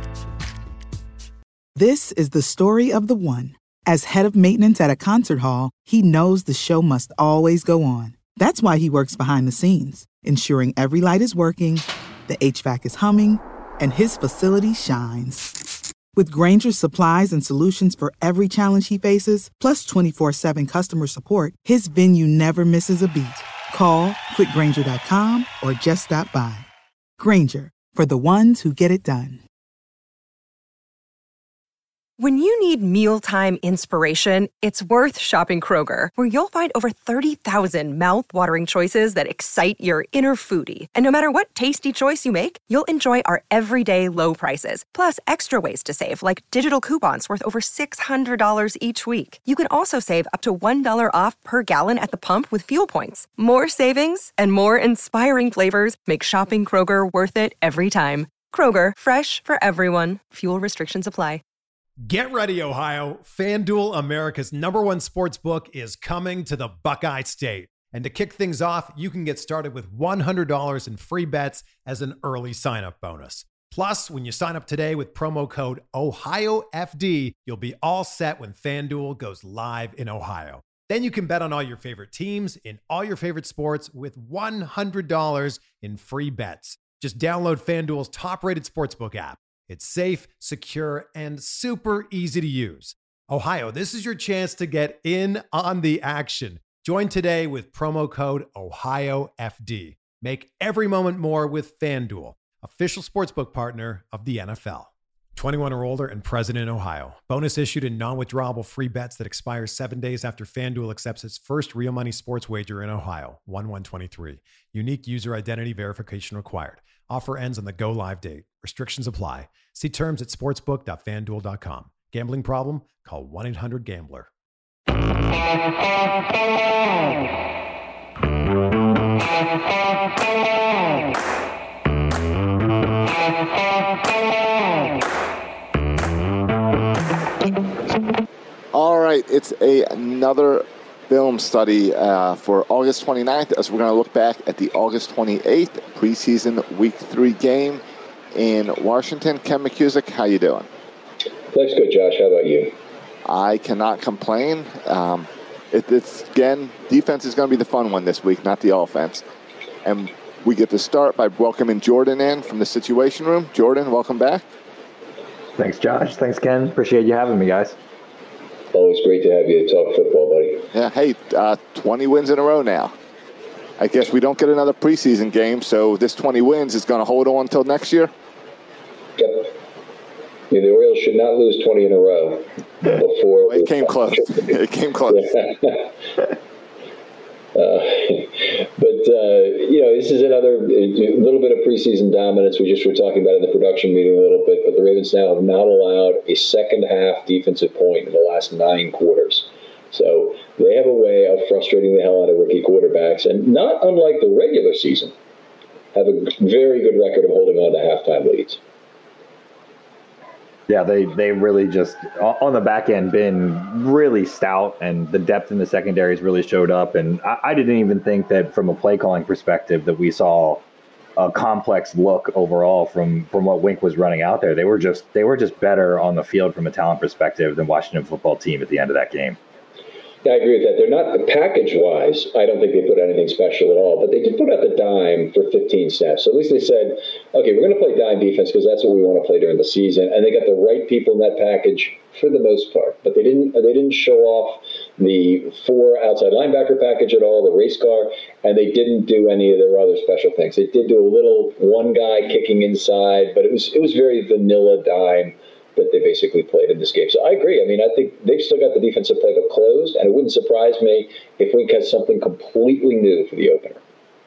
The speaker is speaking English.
This is the story of the one. As head of maintenance at a concert hall, he knows the show must always go on. That's why he works behind the scenes, ensuring every light is working, the HVAC is humming, and his facility shines. With Grainger's supplies and solutions for every challenge he faces, plus 24 7 customer support, his venue never misses a beat. Call quickgranger.com or just stop by. Grainger, for the ones who get it done. When you need mealtime inspiration, it's worth shopping Kroger, where you'll find over 30,000 mouthwatering choices that excite your inner foodie. And no matter what tasty choice you make, you'll enjoy our everyday low prices, plus extra ways to save, like digital coupons worth over $600 each week. You can also save up to $1 off per gallon at the pump with fuel points. More savings and more inspiring flavors make shopping Kroger worth it every time. Kroger, fresh for everyone. Fuel restrictions apply. Get ready, Ohio. FanDuel, America's number one sports book, is coming to the Buckeye State. And to kick things off, you can get started with $100 in free bets as an early sign up bonus. Plus, when you sign up today with promo code OhioFD, you'll be all set when FanDuel goes live in Ohio. Then you can bet on all your favorite teams in all your favorite sports with $100 in free bets. Just download FanDuel's top rated sportsbook app. It's safe, secure, and super easy to use. Ohio, this is your chance to get in on the action. Join today with promo code OhioFD. Make every moment more with FanDuel, official sportsbook partner of the NFL. 21 or older and present in Ohio. Bonus issued in non withdrawable free bets that expire seven days after FanDuel accepts its first real money sports wager in Ohio, 1 123. Unique user identity verification required. Offer ends on the go live date. Restrictions apply. See terms at sportsbook.fanduel.com. Gambling problem? Call 1 800 Gambler. All right, it's a, another film study uh, for August 29th as we're going to look back at the August 28th preseason Week 3 game in Washington. Ken McKusick, how you doing? Life's good, Josh. How about you? I cannot complain. Um, it, it's again, defense is going to be the fun one this week, not the offense. And we get to start by welcoming Jordan in from the Situation Room. Jordan, welcome back. Thanks, Josh. Thanks, Ken. Appreciate you having me, guys. Always great to have you talk football, buddy. Yeah, hey, uh, 20 wins in a row now. I guess we don't get another preseason game, so this 20 wins is going to hold on until next year. Yep. Yeah, the Orioles should not lose 20 in a row before. Well, it came close. it came close. Uh, but uh, you know, this is another little bit of preseason dominance. We just were talking about in the production meeting a little bit. But the Ravens now have not allowed a second half defensive point in the last nine quarters. So they have a way of frustrating the hell out of rookie quarterbacks, and not unlike the regular season, have a very good record of holding on to halftime leads. Yeah, they they really just on the back end been really stout, and the depth in the secondaries really showed up. And I, I didn't even think that from a play calling perspective that we saw a complex look overall from from what Wink was running out there. They were just they were just better on the field from a talent perspective than Washington football team at the end of that game. I agree with that. They're not package wise. I don't think they put anything special at all, but they did put out the dime for 15 snaps. So at least they said, okay, we're going to play dime defense because that's what we want to play during the season, and they got the right people in that package for the most part. But they didn't they didn't show off the four outside linebacker package at all, the race car, and they didn't do any of their other special things. They did do a little one guy kicking inside, but it was it was very vanilla dime that they basically played in this game. So I agree. I mean, I think they've still got the defensive playbook closed, and it wouldn't surprise me if we get something completely new for the opener.